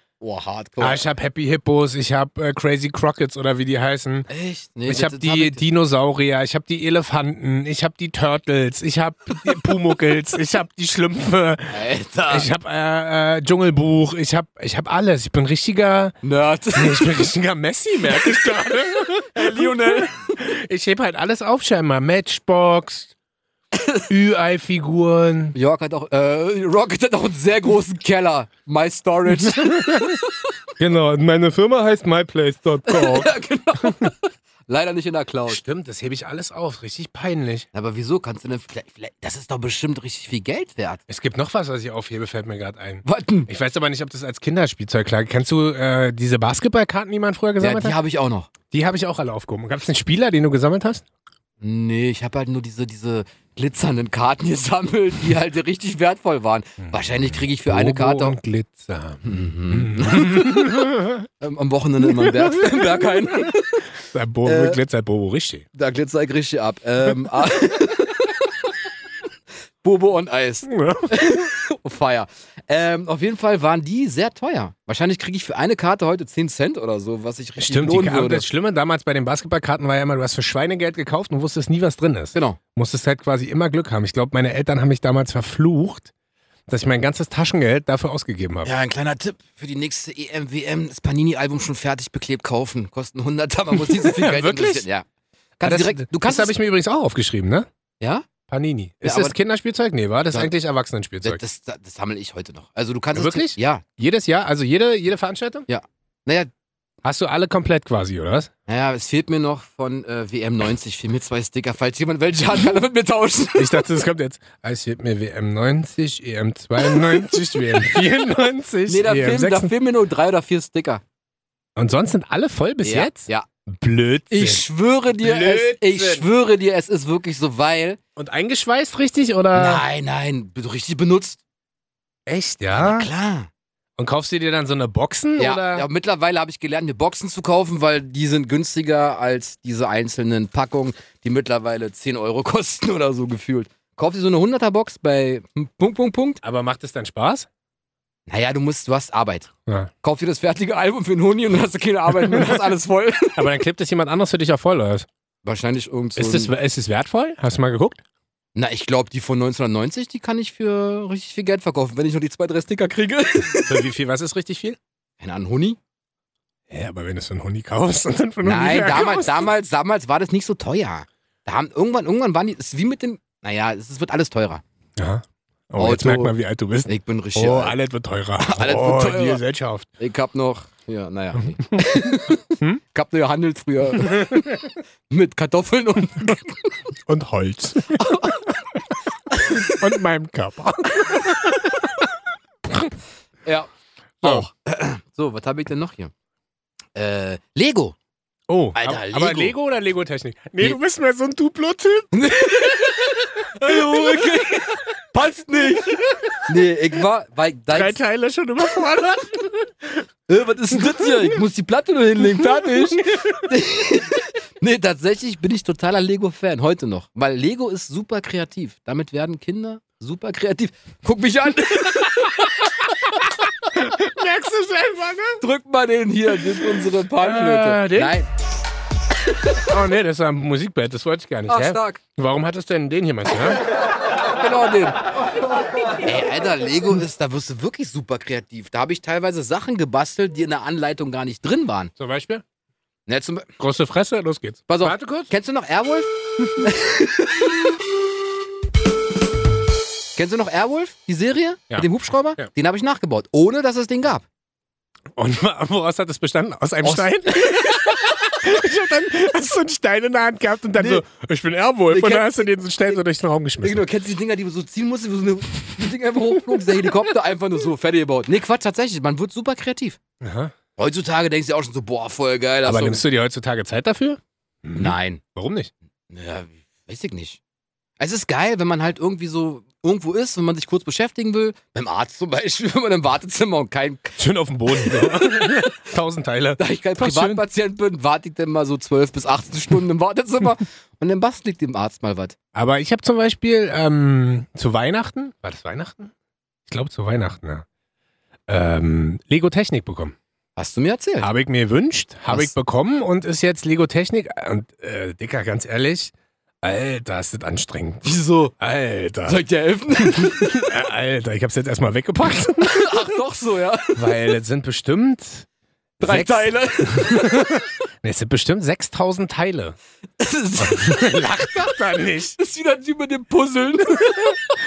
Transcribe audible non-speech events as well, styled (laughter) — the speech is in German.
Boah, hardcore. Äh. Ah, ich habe Happy Hippos, ich habe äh, Crazy Crockets oder wie die heißen. Echt? Nee, Ich das- habe das hab die ich- Dinosaurier, ich habe die Elefanten, ich habe die Turtles, ich habe die (laughs) Pumuckels, ich habe die Schlümpfe, Alter. ich habe äh, äh, Dschungelbuch, ich habe ich hab alles. Ich bin richtiger, Nerd. ich (laughs) bin richtiger Messi, merke ich gerade. Lionel. Ich heb halt alles auf scheinbar. Matchbox, Ü-Ei-Figuren. York hat auch, äh, Rocket hat auch einen sehr großen Keller. My Storage. Genau, und meine Firma heißt myplace.com. (laughs) (laughs) ja, genau. Leider nicht in der Cloud. Stimmt, das hebe ich alles auf. Richtig peinlich. Aber wieso kannst du denn, vielleicht, vielleicht, das ist doch bestimmt richtig viel Geld wert. Es gibt noch was, was ich aufhebe, fällt mir gerade ein. Warten. Ich weiß aber nicht, ob das als Kinderspielzeug klar. Kennst du äh, diese Basketballkarten, die man früher Ja, gesammelt die hat? habe ich auch noch. Die habe ich auch alle aufgehoben. Gab es einen Spieler, den du gesammelt hast? Nee, ich habe halt nur diese, diese glitzernden Karten (laughs) gesammelt, die halt richtig wertvoll waren. Wahrscheinlich kriege ich für eine Bobo Karte Hm. und Glitzer. ähm, am Wochenende immer einen (laughs) Berg, im Berg ein. Sei Bobo Äh. und Glitzer, Bobo, richtig. Da glitzer ich richtig ab. Ähm, (laughs) ah- Bobo und Eis. Ja. Fire. Ähm, auf jeden Fall waren die sehr teuer. Wahrscheinlich kriege ich für eine Karte heute 10 Cent oder so, was ich richtig Stimmt, die lohnen Karte, würde. das Schlimme damals bei den Basketballkarten war ja immer, du hast für Schweinegeld gekauft und wusstest nie, was drin ist. Genau. Musstest halt quasi immer Glück haben. Ich glaube, meine Eltern haben mich damals verflucht, dass ich mein ganzes Taschengeld dafür ausgegeben habe. Ja, ein kleiner Tipp für die nächste E EMWM. Das Panini-Album schon fertig beklebt kaufen. Kosten (laughs) 100, aber man muss nicht so viel Geld Wirklich? investieren. Ja. Kannst das, direkt, du kannst das habe ich mir übrigens auch aufgeschrieben, ne? Ja? Panini. Ist aber- das Kinderspielzeug? Nee, war das Ja. eigentlich Das, Erwachsenenspielzeug? das, das, das sammle ich heute noch. Also du kannst Ja, es- wirklich? Ja. Jedes Jahr, also jede, jede Veranstaltung? Naja, Hast du alle komplett quasi, oder was? naja, es fehlt mir noch von äh, WM90, fehlen mir zwei Sticker, falls jemand welche hat, kann er mit mir (laughs) tauschen. Ich dachte, es kommt jetzt. Ah, Es wird mir WM 90, EM 92, WM 94, Nee, da EM fehlen, 6. da fehlen mir nur drei oder vier Sticker. E Und sonst sind alle voll bis ja, jetzt? Ja. Blödsinn. Ich schwöre dir, es, ich Blödsinn. schwöre dir, es ist wirklich so, weil. Und eingeschweißt richtig oder? Nein, nein, be- richtig benutzt. Echt, ja? Klar. Und kaufst du dir dann so eine Boxen Ja, Äh. oder? ja, mittlerweile habe ich gelernt, mir Boxen zu kaufen, weil die sind günstiger als diese einzelnen Packungen, die mittlerweile 10 Euro (laughs) kosten oder so gefühlt. Kauf dir so eine 100er Box bei Punkt, Punkt, Punkt. Aber macht es dann Spaß? Naja, du musst, du hast Arbeit. Ja. Kauf dir das fertige Album für einen Huni und dann hast du keine Arbeit mehr, dann hast alles (laughs) voll. (laughs) Aber dann klebt es jemand anderes für dich auch voll, oder? was? Wahrscheinlich irgend so Ist es ein- ist es wertvoll? Hast du mal geguckt? Na, ich glaube, die von 1990, die kann ich für richtig viel Geld verkaufen, wenn ich noch die zwei, drei Sticker kriege. (laughs) Für wie viel? Was ist richtig viel? Keine Ahnung, Huni? Ja, aber wenn du so einen Huni kaufst und dann von Nein, Huni damals, verkaufst. damals, damals war das nicht so teuer. Da haben, irgendwann, irgendwann waren die, es ist wie mit dem, naja, es ist- wird alles teurer. Ja. Oh, jetzt Auto. merkt man, wie alt du bist. Ich bin richtig. Oh, alt. alles wird teurer. (laughs) Alles wird oh, die teurer. Gesellschaft. Ich hab noch, ja, naja. nee. (laughs) Hm? Ich hab nur gehandelt (laughs) früher. mit Kartoffeln und. Und Holz. (laughs) und meinem Körper. Ja. So. Auch. So, was habe ich denn noch hier? Äh, Lego. Oh, Alter, ab- Lego. aber Lego oder Lego-Technik? Nee, Nee. du bist mehr so ein Duplo-Typ. Hallo, okay. (laughs) Passt nicht. Nee, ich war, weil ich da Drei jetzt, Teile schon überfordert. (laughs) äh, was ist denn das hier? (laughs) Ich muss die Platte nur hinlegen, fertig. (laughs) nee, tatsächlich bin ich totaler Lego-Fan, heute noch. Weil Lego ist super kreativ. Damit werden Kinder super kreativ. Guck mich an, (laughs) Merkst du selber, ne? drück mal den hier, das ist unsere Panflöte. Äh, den? Nein, Oh nee, das war ein Musikbett, das wollte ich gar nicht. ach hä? stark, Warum hattest du denn den hier, meinst du? Ne? genau den. Ey, Alter, Lego ist, da wirst du wirklich super kreativ. Da habe ich teilweise Sachen gebastelt, die in der Anleitung gar nicht drin waren. (laughs) Zum Beispiel? Na, zum, Be- Große Fresse, los geht's. Pass auf. Warte kurz. Kennst du noch Airwolf? (laughs) Kennst du noch Airwolf, die Serie Ja. mit dem Hubschrauber? Ja. Den habe ich nachgebaut, ohne dass es den gab. Und wa- woraus hat das bestanden? Aus einem (laughs) Aus- Stein? ich hab dann hast du einen Stein in der Hand gehabt und dann Nee. so, ich bin Airwolf. Nee, und dann kenn- hast du den so einen Stein so durch den Raum geschmissen. Genau, kennst du die Dinger, die du so ziehen musst, wo so eine die Dinger einfach hochflogen, der Helikopter einfach nur so fertig gebaut. Nee, Quatsch, tatsächlich, man wird super kreativ. Aha. Heutzutage denkst du auch schon so, boah, voll geil. Aber so. nimmst du dir heutzutage Zeit dafür? Nein. Warum nicht? Ja, weiß ich nicht. Es ist geil, wenn man halt irgendwie so irgendwo ist, wenn man sich kurz beschäftigen will. Beim Arzt zum Beispiel, (laughs) wenn man im Wartezimmer und kein (laughs) Schön auf dem Boden. (laughs) So. Tausend Teile. Da ich kein Doch, schön. Privatpatient bin, warte ich dann mal so 12 bis 18 Stunden im Wartezimmer und dann bastelt dem Arzt mal was. Aber ich habe zum Beispiel ähm, zu Weihnachten, war das Weihnachten? Ich glaube zu Weihnachten, ja. Ähm, Lego Technik bekommen. Hast du mir erzählt? Habe ich mir gewünscht, habe Was? ich bekommen und ist jetzt Lego Technik. Und äh, Dicker, ganz ehrlich, Alter, ist das anstrengend. Wieso? Alter, (laughs) Soll ich dir helfen? (laughs) äh, Alter, ich habe es jetzt erstmal (laughs) weggepackt, Ach doch so, ja. weil es sind bestimmt Drei sechs, Teile. (laughs) Nee, es sind bestimmt 6000 Teile. Das (laughs) ist, Lacht doch da nicht. das ist wieder ein Typ mit dem Puzzeln.